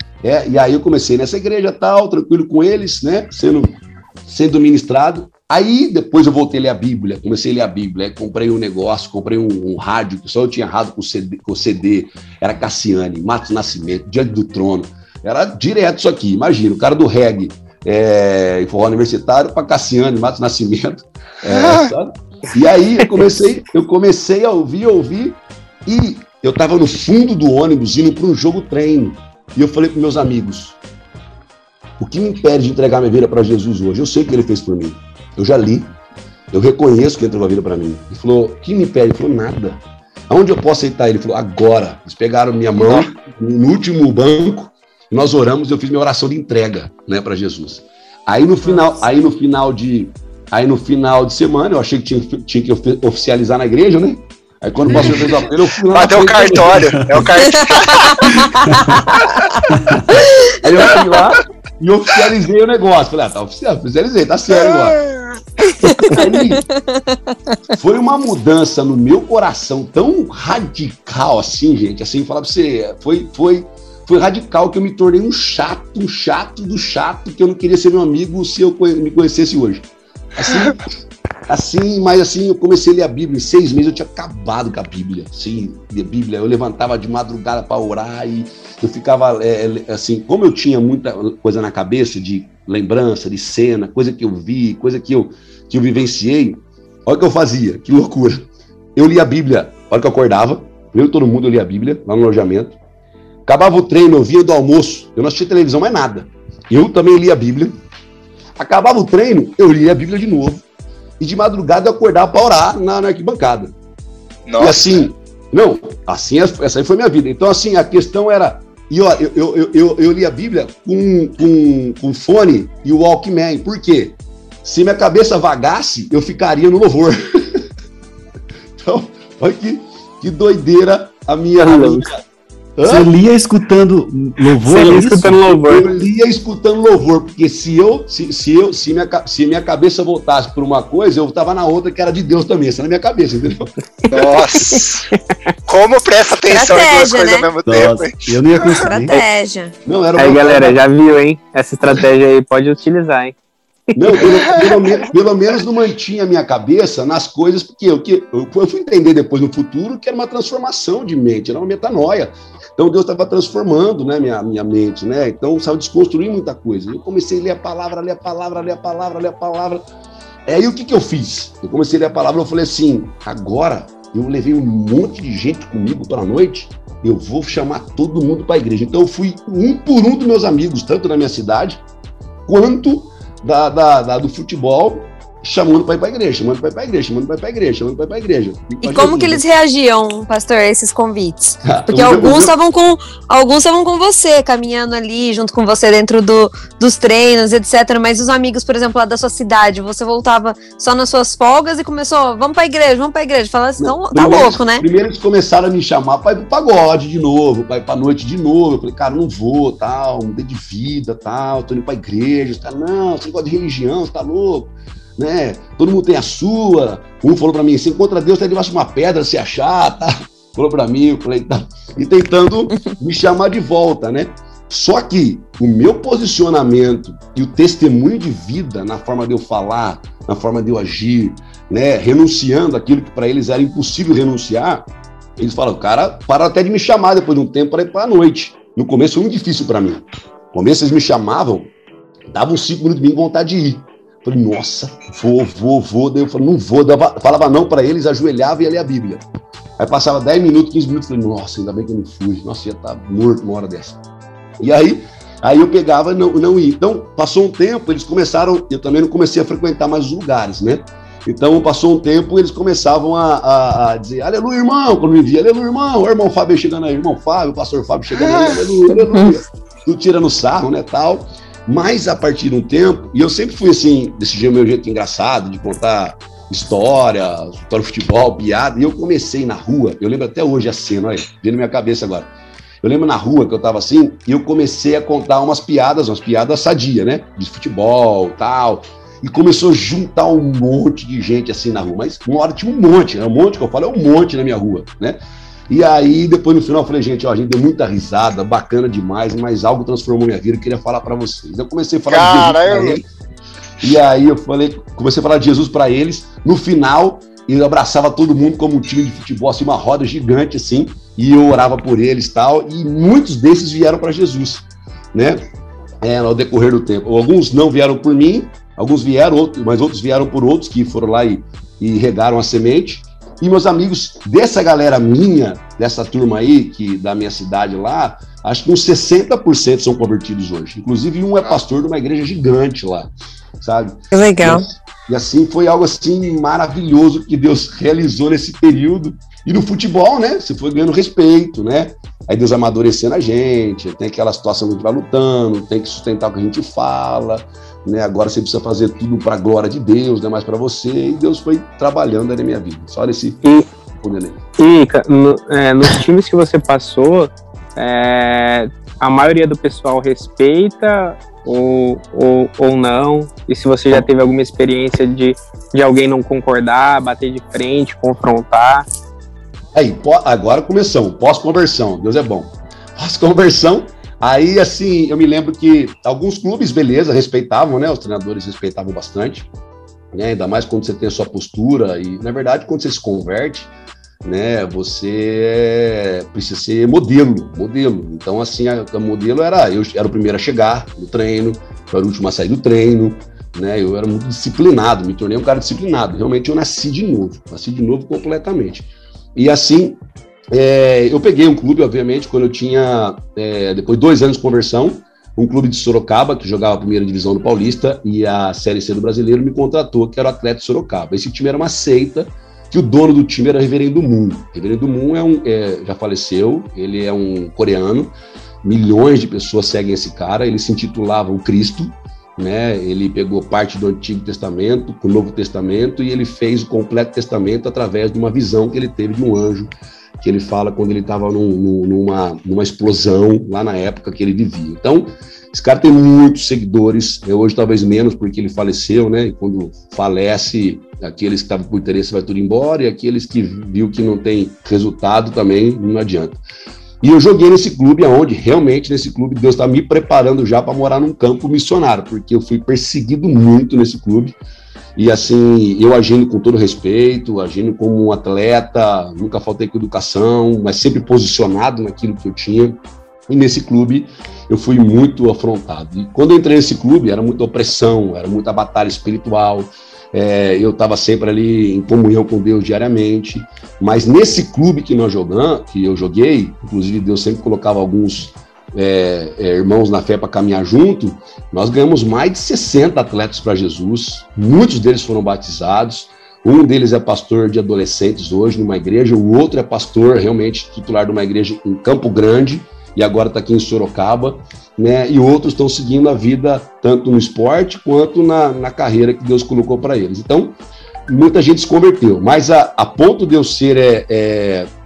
É, e aí eu comecei nessa igreja tal, tranquilo com eles, né? Sendo, sendo ministrado. Aí depois eu voltei a ler a Bíblia, comecei a ler a Bíblia, comprei um negócio, comprei um, um rádio, que só eu tinha errado com o CD, com CD era Cassiane, Matos Nascimento, Diante do Trono, era direto isso aqui, imagina, o cara do reggae, é, forró universitário para Cassiane, Matos Nascimento, é, E aí eu comecei, eu comecei a ouvir, ouvir, e eu estava no fundo do ônibus indo para um jogo treino, e eu falei para meus amigos, o que me impede de entregar minha vida para Jesus hoje? Eu sei o que ele fez por mim. Eu já li. Eu reconheço que entrou a vida para mim. Ele falou: o que me pede? Ele falou: nada. Aonde eu posso aceitar ele? Ele falou: agora. Eles pegaram minha mão no último banco nós oramos, eu fiz minha oração de entrega, né, para Jesus. Aí no final, aí no final de aí no final de semana, eu achei que tinha, tinha que oficializar na igreja, né? Aí quando o pastor fez o apelo, eu fui lá. Bateu o cartório, é o cartório. aí eu fui lá e oficializei o negócio. Falei, ah, tá oficial, oficializei, tá certo agora. Foi uma mudança no meu coração tão radical assim, gente. Assim, falar pra você, foi, foi, foi radical que eu me tornei um chato, um chato do chato, que eu não queria ser meu amigo se eu me conhecesse hoje. Assim, assim, mas assim, eu comecei a ler a Bíblia. Em seis meses eu tinha acabado com a Bíblia. Sim, Bíblia. Eu levantava de madrugada para orar e eu ficava é, assim, como eu tinha muita coisa na cabeça de lembrança, de cena, coisa que eu vi, coisa que eu, que eu vivenciei. Olha o que eu fazia, que loucura. Eu lia a Bíblia, olha que eu acordava, eu todo mundo lia a Bíblia lá no alojamento. Acabava o treino, eu via do almoço, eu não assistia televisão mais nada. Eu também lia a Bíblia. Acabava o treino, eu lia a Bíblia de novo. E de madrugada eu acordava para orar na, na arquibancada. Nossa. E assim, não, assim, essa aí foi minha vida. Então, assim, a questão era e ó, eu, eu, eu, eu, li a Bíblia com, com, com fone e o Walkman. Por quê? Se minha cabeça vagasse, eu ficaria no louvor. então, olha que, que doideira a minha, a minha, você lia escutando louvor? Você lia é escutando louvor. Eu lia escutando louvor, porque se eu, se, se eu, se minha, se minha cabeça voltasse por uma coisa, eu estava na outra que era de Deus também, essa na minha cabeça, entendeu? Nossa! Como presta atenção em duas coisas né? ao mesmo tempo, hein? Eu não ia conseguir. Estratégia. Não, era aí, galera, já viu, hein? Essa estratégia aí pode utilizar, hein? Não, pelo, pelo, pelo, menos não mantinha a minha cabeça nas coisas, porque eu, que, eu, eu fui entender depois no futuro que era uma transformação de mente, era uma metanoia. Então Deus estava transformando né, minha, minha mente, né? Então estava desconstruindo muita coisa. Eu comecei a ler a palavra, ler a palavra, ler a palavra, ler a palavra. É, aí o que, que eu fiz? Eu comecei a ler a palavra, eu falei assim, agora eu levei um monte de gente comigo para a noite, eu vou chamar todo mundo para a igreja. Então eu fui um por um dos meus amigos, tanto na minha cidade, quanto da, da, da do futebol, chamando para ir para a igreja, chamando para ir para a igreja, chamando para ir para a igreja, chamando para ir para a igreja. E como que eles reagiam, pastor, a esses convites? Ah, Porque alguns estavam com alguns estavam com você, caminhando ali junto com você dentro do, dos treinos, etc. Mas os amigos, por exemplo, lá da sua cidade, você voltava só nas suas folgas e começou, vamos para a igreja, vamos para a igreja. Falava assim, não, tá louco, né? Primeiro eles começaram a me chamar para ir pro pagode de novo, para ir para noite de novo. Eu falei, cara, não vou, tal, mudei de vida, tal, tô indo para a igreja. Tá, não, você gosta de religião, você tá louco né? Todo mundo tem a sua. Um falou para mim, se encontra Deus, tá debaixo de uma pedra, se achar, tá? Falou para mim, eu falei, tá. E tentando me chamar de volta, né? Só que o meu posicionamento e o testemunho de vida na forma de eu falar, na forma de eu agir, né, renunciando aquilo que para eles era impossível renunciar, eles falam, cara, para até de me chamar depois de um tempo para ir para a noite. No começo foi muito difícil para mim. No começo eles me chamavam, davam cinco minutos de mim vontade de ir. Falei, nossa, vou, vou, vou. Daí eu falei, não vou. Dava, falava não para eles, ajoelhava e ia ler a Bíblia. Aí passava 10 minutos, 15 minutos, falei, nossa, ainda bem que eu não fui. Nossa, ia estar tá morto uma hora dessa. E aí, aí eu pegava e não, não ia. Então, passou um tempo, eles começaram, eu também não comecei a frequentar mais os lugares, né? Então, passou um tempo, eles começavam a, a, a dizer, aleluia, irmão, quando me via, aleluia, irmão, o irmão Fábio chegando aí, irmão Fábio, o pastor Fábio chegando aí, aleluia, aleluia. Tu tira no sarro, né, tal. Mas a partir de um tempo, e eu sempre fui assim, desse jeito, meu jeito engraçado, de contar história, história de futebol, piada, e eu comecei na rua, eu lembro até hoje a cena, olha, na minha cabeça agora. Eu lembro na rua que eu tava assim, e eu comecei a contar umas piadas, umas piadas sadia, né? De futebol, tal. E começou a juntar um monte de gente assim na rua. Mas uma hora tinha um monte, né? Um monte que eu falo, é um monte na minha rua, né? E aí, depois no final, eu falei, gente, ó, a gente deu muita risada, bacana demais, mas algo transformou minha vida, eu queria falar para vocês. Eu comecei a falar Cara, de Jesus eu... eles, E aí eu falei, comecei a falar de Jesus para eles. No final, eu abraçava todo mundo como um time de futebol, assim, uma roda gigante, assim, e eu orava por eles tal. E muitos desses vieram para Jesus, né? É, ao decorrer do tempo. Alguns não vieram por mim, alguns vieram, mas outros vieram por outros que foram lá e, e regaram a semente. E meus amigos dessa galera minha, dessa turma aí, que da minha cidade lá, acho que uns 60% são convertidos hoje. Inclusive, um é pastor de uma igreja gigante lá, sabe? Legal. E, e assim foi algo assim maravilhoso que Deus realizou nesse período. E no futebol, né? Você foi ganhando respeito, né? Aí Deus amadurecendo a gente, tem aquela situação que a gente vai lutando, tem que sustentar o que a gente fala, né? Agora você precisa fazer tudo para a glória de Deus, não é mais para você. E Deus foi trabalhando na minha vida. Só esse e, e no, é, nos times que você passou, é, a maioria do pessoal respeita ou, ou, ou não? E se você já teve alguma experiência de, de alguém não concordar, bater de frente, confrontar? Aí, agora começamos, pós-conversão, Deus é bom. Pós-conversão, aí assim, eu me lembro que alguns clubes, beleza, respeitavam, né? Os treinadores respeitavam bastante, né? Ainda mais quando você tem a sua postura e, na verdade, quando você se converte, né? Você precisa ser modelo, modelo. Então, assim, a, a modelo era eu era o primeiro a chegar no treino, eu era o último a sair do treino, né? Eu era muito disciplinado, me tornei um cara disciplinado. Realmente eu nasci de novo, nasci de novo completamente. E assim, é, eu peguei um clube, obviamente, quando eu tinha é, depois dois anos de conversão, um clube de Sorocaba que jogava a primeira divisão do Paulista e a Série C do Brasileiro me contratou, que era o Atleta de Sorocaba. Esse time era uma seita que o dono do time era Reverendo Moon. Reverendo Moon é um, é, já faleceu, ele é um coreano, milhões de pessoas seguem esse cara, ele se intitulava o Cristo, né? Ele pegou parte do Antigo Testamento com o Novo Testamento e ele fez o completo Testamento através de uma visão que ele teve de um anjo, que ele fala quando ele estava num, numa, numa explosão lá na época que ele vivia. Então, esse cara tem muitos seguidores, eu hoje talvez menos porque ele faleceu, né? E quando falece, aqueles que estavam por interesse vai tudo embora e aqueles que viu que não tem resultado também não adianta. E eu joguei nesse clube aonde realmente nesse clube Deus está me preparando já para morar num campo missionário, porque eu fui perseguido muito nesse clube. E assim, eu agindo com todo respeito, agindo como um atleta, nunca faltei com educação, mas sempre posicionado naquilo que eu tinha. E nesse clube eu fui muito afrontado. E quando eu entrei nesse clube, era muita opressão, era muita batalha espiritual. É, eu estava sempre ali em comunhão com Deus diariamente. Mas nesse clube que nós jogamos, que eu joguei, inclusive Deus sempre colocava alguns é, é, irmãos na fé para caminhar junto, nós ganhamos mais de 60 atletas para Jesus. Muitos deles foram batizados. Um deles é pastor de adolescentes hoje numa igreja, o outro é pastor realmente titular de uma igreja em Campo Grande e agora está aqui em Sorocaba, né? E outros estão seguindo a vida tanto no esporte quanto na, na carreira que Deus colocou para eles. Então, muita gente se converteu, mas a, a ponto de eu ser é, é,